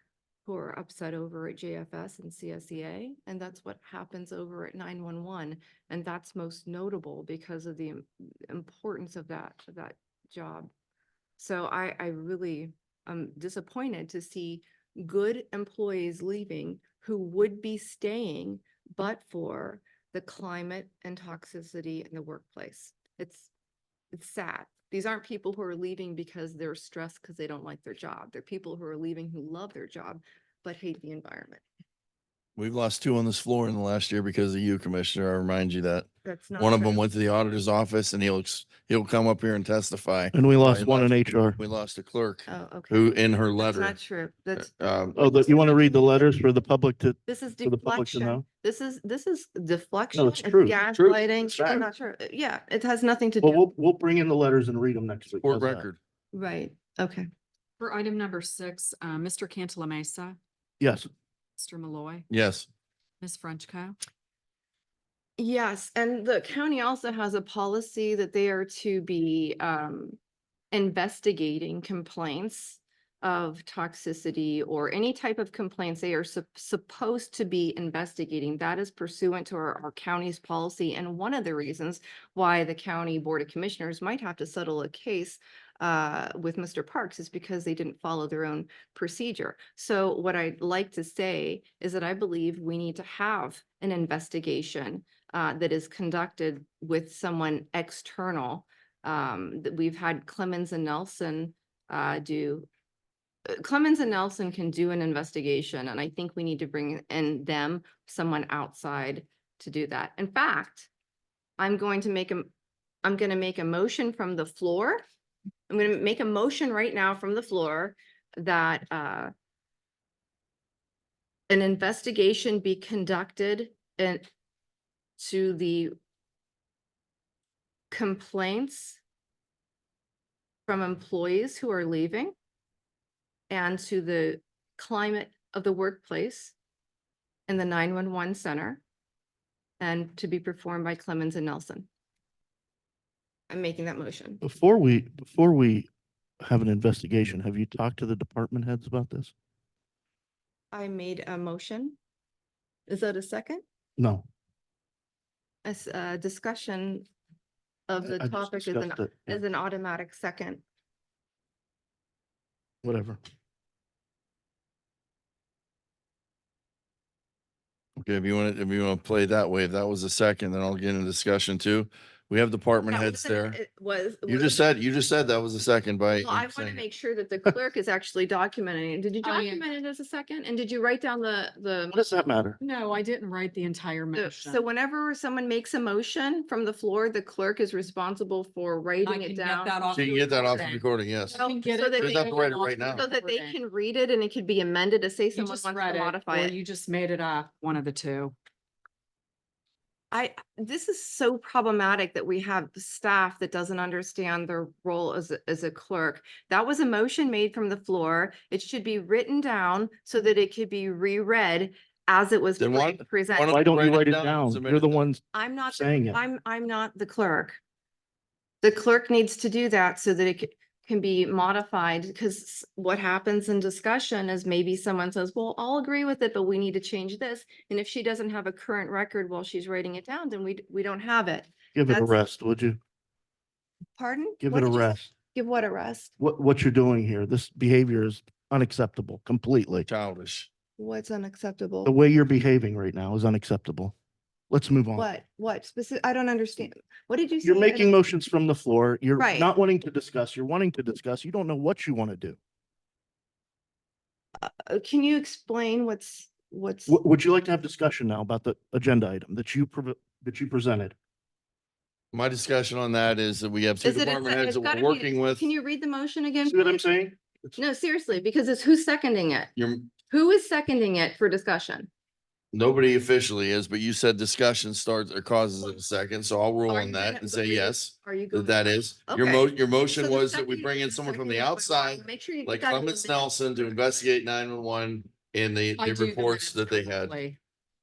who are upset over at JFS and CSEA, and that's what happens over at nine-one-one. And that's most notable because of the im- importance of that, of that job. So I, I really am disappointed to see good employees leaving who would be staying but for the climate and toxicity in the workplace. It's, it's sad. These aren't people who are leaving because they're stressed because they don't like their job. They're people who are leaving who love their job but hate the environment. We've lost two on this floor in the last year because of you, Commissioner. I remind you that. That's not. One of them went to the auditor's office and he'll, ex- he'll come up here and testify. And we I lost one in HR. We lost a clerk Oh, okay. who in her That's letter. not true. That's, um, Oh, the- you want to read the letters for the public to, this is for the public to deflection. know? This is, this is deflection. No, it's true. It's true. Gaslighting. It's It's fact. not true. Yeah, it has nothing to Well, do. we'll, we'll bring in the letters and read them next week. Court How's that? record. Right, okay. For item number six, uh, Mr. Cantala Mesa, Yes, Mr. Malloy, Yes. Ms. Frenchco. Yes, and the county also has a policy that they are to be um investigating complaints of toxicity or any type of complaints they are sup- supposed to be investigating. That is pursuant to our our county's policy and one of the reasons why the county board of commissioners might have to settle a case uh with Mr. Parks is because they didn't follow their own procedure. So what I'd like to say is that I believe we need to have an investigation uh, that is conducted with someone external. Um, that we've had Clemens and Nelson, uh, do. uh, Clemens and Nelson can do an investigation and I think we need to bring in them, someone outside to do that. In fact, I'm going to make a, I'm gonna make a motion from the floor. I'm gonna make a motion right now from the floor that, uh, an investigation be conducted and to the complaints from employees who are leaving and to the climate of the workplace in the nine-one-one center and to be performed by Clemens and Nelson. I'm making that motion. before we, before we have an investigation, have you talked to the department heads about this? I made a motion. Is that a second? No. As a uh, discussion of the I- I just topic is an, discussed it. Yeah, is an automatic second. Whatever. Okay, if you want to, if you want to play that way, if that was the second, then I'll get in a discussion too. We have department That heads wasn't a- there. It was. You was- just said, you just said that was the second by. Well, I want to make sure that the clerk is actually documenting. it. Did you Oh, yeah. document it as a second? And did you write down the, What the? does that matter? No, I didn't write the entire the- motion. So whenever someone makes a motion from the floor, the clerk is responsible for I writing can it get down. that off So you the can get that off the recording. recording, yes. Oh, You can get so it- that you they- can Doesn't have to get write it off right the now. So that they recording. can read it and it could be amended to say You someone just wants read to it, modify or it. you just made it up, one of the two. I, this is so problematic that we have staff that doesn't understand their role as, a- as a clerk. That was a motion made from the floor. It should be written down so that it could be reread as it was Then why- pre- why presented. Why don't write you it write it down and down? submit You're it the then. ones I'm not, the- saying it. I'm, I'm not the clerk. The clerk needs to do that so that it c- can be modified because what happens in discussion is maybe someone says, well, I'll agree with it, but we need to change this. And if she doesn't have a current record while she's writing it down, then we, d- we don't have it. Give it a that's- rest, would you? Pardon? Give What it a did you say? rest. Give what a rest? What, what you're doing here, this behavior is unacceptable completely. Childish. What's The unacceptable? way you're behaving right now is unacceptable. Let's move on. What, what specific, I don't understand. What did you say? You're I making don't- motions from the floor. You're Right. not wanting to discuss. You're wanting to discuss. You don't know what you want to do. uh, Can you explain what's, what's? Would, would you like to have discussion now about the agenda item that you, prov- that you presented? My discussion on that is that we have two Is it a department se- heads it's that we're gotta be- working with. Can you read the motion again? See what I'm please? saying? No, seriously, because it's who's seconding it? You're, Who is seconding it for discussion? nobody officially is, but you said discussion starts or causes it a second, so I'll roll Are on you that gonna- and say okay. yes. Are you? That going- that is, your mo, your So motion the was that we second- bring in someone from the second is by Ryan. outside, Make sure you. like got it in the minutes. Clemens Nelson, to investigate nine one one and the, I the do the reports minutes that they had. correctly.